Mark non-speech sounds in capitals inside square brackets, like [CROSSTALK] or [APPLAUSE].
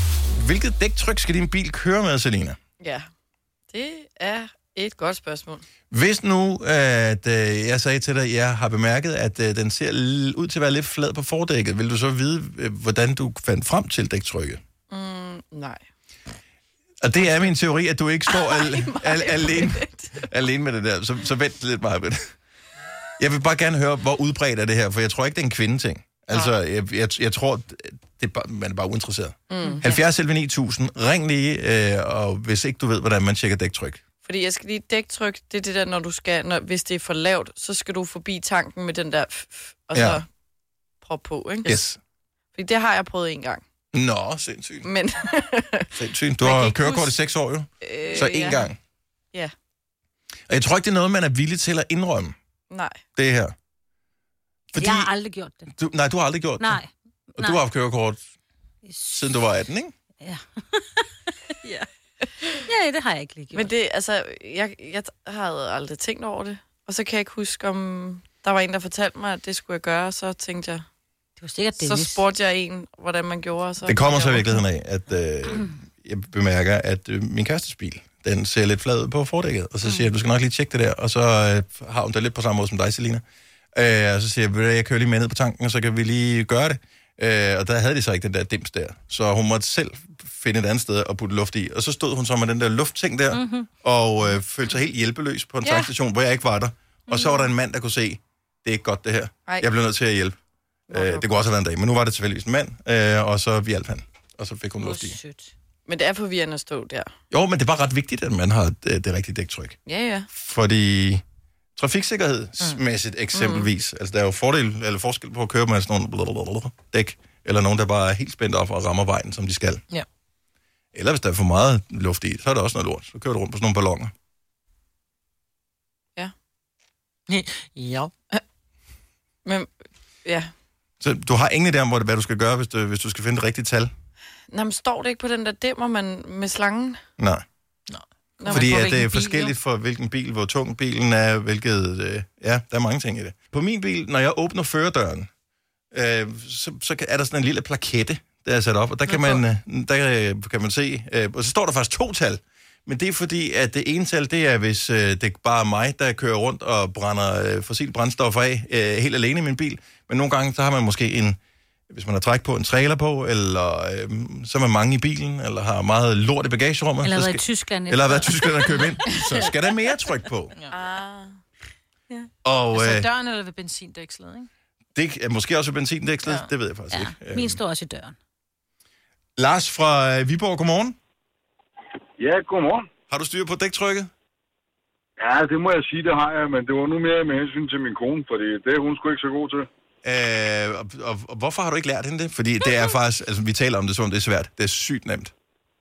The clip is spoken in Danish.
Hvilket dæktryk skal din bil køre med, Selina? Ja, det er et godt spørgsmål. Hvis nu, at øh, jeg sagde til dig, at jeg har bemærket, at øh, den ser l- ud til at være lidt flad på fordækket, vil du så vide, øh, hvordan du fandt frem til dæktrykket? Mm, Nej. Og det er min teori, at du ikke står al- al- Maja, alene, vent. alene med det der. Så, så vent lidt meget med det. Jeg vil bare gerne høre, hvor udbredt er det her, for jeg tror ikke, det er en kvindeting. Altså, jeg, jeg, jeg tror, det er bare, man er bare uinteresseret. Mm. 70 11 9000, ring lige, øh, og hvis ikke du ved, hvordan man tjekker dæktryk. Fordi jeg skal lige dæktryk, det er det der, når du skal, når, hvis det er for lavt, så skal du forbi tanken med den der, f- f- og Ja. ja. så prop på, ikke? Yes. Fordi det har jeg prøvet en gang. Nå, sindssygt. Men [LAUGHS] Sindssygt. Du Man kan har ikke kørekort i huske- seks år jo, øh, så én ja. gang. Ja, Og jeg tror ikke, det er noget, man er villig til at indrømme, nej. det her. Fordi, Fordi... Jeg har aldrig gjort det. du, nej, du har aldrig gjort Nej. det. Og du har haft kørekort, siden du var 18, ikke? Ja. [LAUGHS] Ja. ja, det har jeg ikke lige gjort. Men det, altså, jeg, jeg havde aldrig tænkt over det. Og så kan jeg ikke huske, om der var en, der fortalte mig, at det skulle jeg gøre, og så tænkte jeg, det var sikkert Dennis. så spurgte jeg en, hvordan man gjorde, og så... Det kommer så i virkeligheden af, at øh, jeg bemærker, at øh, min kærestes bil, den ser lidt flad ud på fordækket. Og så siger jeg, du skal nok lige tjekke det der. Og så øh, har hun det lidt på samme måde som dig, Selina. Øh, og så siger jeg, "Ved du hvad, jeg kører lige med ned på tanken, og så kan vi lige gøre det. Øh, og der havde de så ikke den der dims der. Så hun måtte selv finde et andet sted at putte luft i. Og så stod hun så med den der luftting der, mm-hmm. og øh, følte sig helt hjælpeløs på en Mhm. Ja. yeah. tankstation, hvor jeg ikke var der. Og så var der en mand, der kunne se, det er ikke godt det her. Ej. Jeg blev nødt til at hjælpe. Øh, det kunne også have været en dag, men nu var det tilfældigvis en mand, øh, og så hjalp han. Og så fik hun luft i. sødt. Men det er forvirrende at stå der. Jo, men det var ret vigtigt, at man har øh, det, det rigtige dæktryk. Ja, ja. Fordi Mm. trafiksikkerhedsmæssigt eksempelvis, altså der er jo fordel, eller forskel på at køre med sådan nogle blablabla dæk, eller nogen, der bare er helt spændt op og rammer vejen, som de skal. Ja. Eller hvis der er for meget luft i, så er der også noget lort. Så kører du rundt på sådan nogle ballonger. ja. Men, ja. Så du har ingen idé om, hvor det- hvad du skal gøre, hvis du, hvis du skal finde det rigtige tal? Nå, men står det ikke på den der dæmmer man med slangen? Nej. Når Fordi man får at det er hvilken bil, forskelligt for hvilken bil, hvor tung bilen er, hvilket... Øh, ja, der er mange ting i det. På min bil, når jeg åbner førerdøren, øh, så, så kan- er der sådan en lille plakette, der er sat op, og der kan man, øh, der øh, kan man se... Øh, og så står der faktisk to tal, men det er fordi, at det ene tal, det er, hvis øh, det er bare mig, der kører rundt og brænder øh, fossile brændstoffer af øh, helt alene i min bil. Men nogle gange, så har man måske en hvis man har træk på en trailer på, eller øh, så er man mange i bilen, eller har meget lort i bagagerummet. Eller så har været skal- i Tyskland. eller har været tyskerne og købe ind, så skal der mere tryk på. Ah. Altså, Og Så øh, døren eller ved benzindækslet, ikke? det er måske også benzindækslet, ja. det ved jeg faktisk ja. Ja, ikke. Øh, min står også i døren. Lars fra øh, Viborg, godmorgen. Ja, godmorgen. Har du styr på dæktrykket? Ja, det må jeg sige, det har jeg, men det var nu mere med hensyn til min kone, fordi det er hun sgu ikke så god til. Øh, og, og, og hvorfor har du ikke lært hende det? Fordi det er faktisk, altså vi taler om det, som om det er svært. Det er sygt nemt.